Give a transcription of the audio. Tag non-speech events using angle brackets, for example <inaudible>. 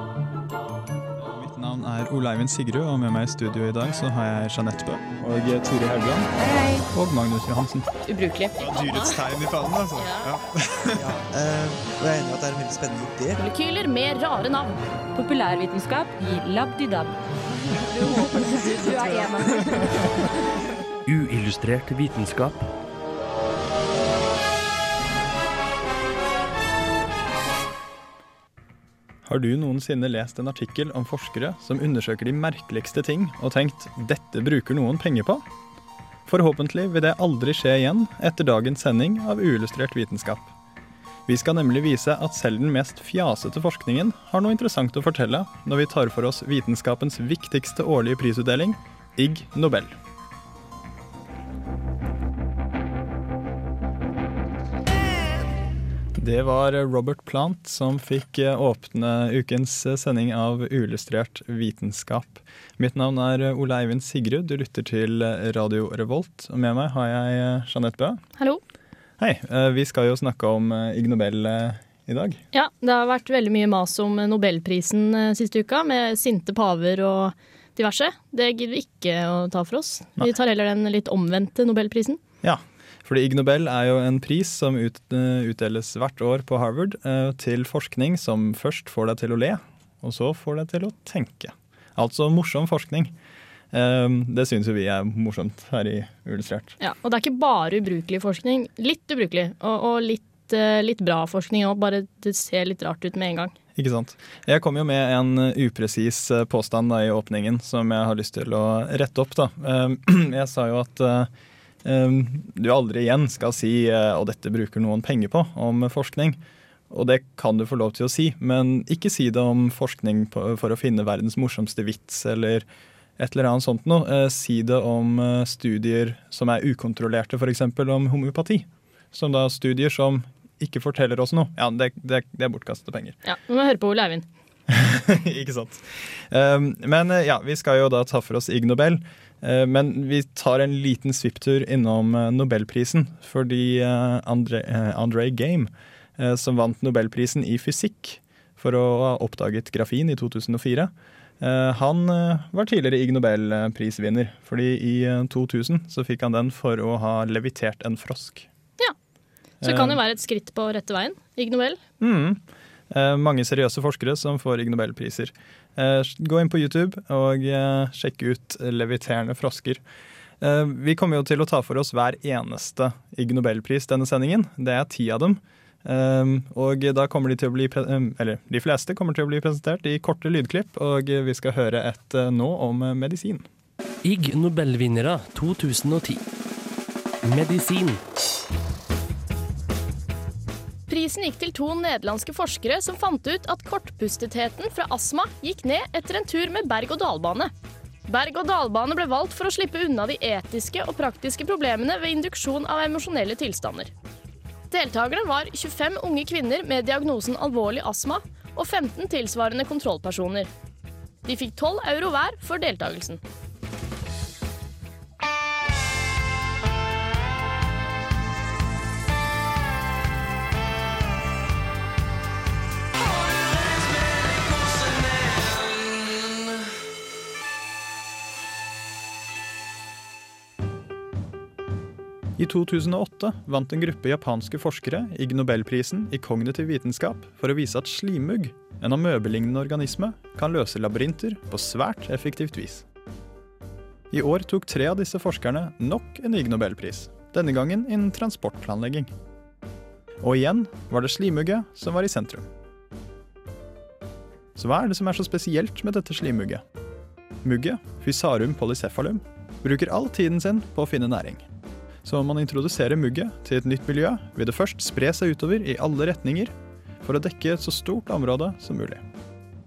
navn er Oleivind Sigrud, og med meg i studio i dag så har jeg Jeanette Bø og Tore Haugland Hei, og Magnus Johansen. Ubrukelig. Dyrets tegn i fallen, altså. Ja. ja. <laughs> og jeg er enig i at det er en veldig spennende idé. Molekyler med rare navn. Populærvitenskap i labdidab. Du håper det. Du er en av dem. <laughs> Uillustrert vitenskap. Har du noensinne lest en artikkel om forskere som undersøker de merkeligste ting, og tenkt 'dette bruker noen penger på'? Forhåpentlig vil det aldri skje igjen etter dagens sending av Uillustrert vitenskap. Vi skal nemlig vise at selv den mest fjasete forskningen har noe interessant å fortelle når vi tar for oss vitenskapens viktigste årlige prisutdeling, Ig Nobel. Det var Robert Plant som fikk eh, åpne ukens eh, sending av Uillustrert vitenskap. Mitt navn er eh, Ole Eivind Sigrud, du lytter til Radio Revolt. Og med meg har jeg Jeanette Bø. Hallo. Hei, vi skal jo snakke om Ig Nobel i dag. Ja, det har vært veldig mye mas om Nobelprisen siste uka, med sinte paver og diverse. Det gidder vi ikke å ta for oss. Vi tar heller den litt omvendte Nobelprisen. Ja, fordi Ig Nobel er jo en pris som ut, eh, utdeles hvert år på Harvard eh, til forskning som først får deg til å le, og så får deg til å tenke. Altså morsom forskning. Eh, Det syns jo vi er morsomt her i Illustrert. Ja, og det er ikke bare ubrukelig forskning. Litt ubrukelig, og, og litt, eh, litt bra forskning òg, bare det ser litt rart ut med en gang. Ikke sant? Jeg kom jo med en upresis påstand da, i åpningen som jeg har lyst til å rette opp. Da. Eh, <clears throat> Jeg sa jo at du aldri igjen skal si eh, 'og dette bruker noen penger på' om forskning. Og det kan du få lov til å si, men ikke si det om forskning for å finne verdens morsomste vits eller et eller annet sånt noe. Eh, Si det om eh, studier som er ukontrollerte, f.eks. om homeopati. Som da studier som ikke forteller oss noe. Ja, det, det, det er bortkastede penger. Ja, Nå må høre på Ole Eivind. <laughs> ikke sant. Um, men eh, ja, vi skal jo da ta for oss Ig Nobel. Eh, men vi tar en liten svipptur innom eh, Nobelprisen. Fordi Andre, eh, André Game, som vant Nobelprisen i fysikk for å ha oppdaget grafin i 2004, eh, han var tidligere Ig Nobelprisvinner. Fordi i eh, 2000 så fikk han den for å ha levitert en frosk. Ja, Så det kan jo være et skritt på rette veien. Ig Nobel. Mm. Mange seriøse forskere som får Ig Nobelpriser. Eh, gå inn på YouTube og sjekke sjekk ut leviterende frosker. Eh, vi kommer jo til å ta for oss hver eneste Ig Nobelpris denne sendingen. Det er ti av dem. Eh, og da kommer de til å bli eh, Eller de fleste kommer til å bli presentert i korte lydklipp, og vi skal høre et eh, nå om eh, medisin. Ig Nobelvinnere 2010. Medisin. Prisen gikk til to nederlandske forskere som fant ut at kortpustetheten fra astma gikk ned etter en tur med berg-og-dal-bane. Berg-og-dal-bane ble valgt for å slippe unna de etiske og praktiske problemene ved induksjon av emosjonelle tilstander. Deltakerne var 25 unge kvinner med diagnosen alvorlig astma og 15 tilsvarende kontrollpersoner. De fikk 12 euro hver for deltakelsen. I 2008 vant en gruppe japanske forskere Ig Nobelprisen i kognitiv vitenskap for å vise at slimugg, en amøbelignende organisme, kan løse labyrinter på svært effektivt vis. I år tok tre av disse forskerne nok en Ig Nobelpris, denne gangen innen transportplanlegging. Og igjen var det slimugget som var i sentrum. Så hva er det som er så spesielt med dette slimugget? Mugget, Fysarum polycephalum, bruker all tiden sin på å finne næring. Så om man introduserer mugget til et nytt miljø, vil det først spre seg utover i alle retninger for å dekke et så stort område som mulig.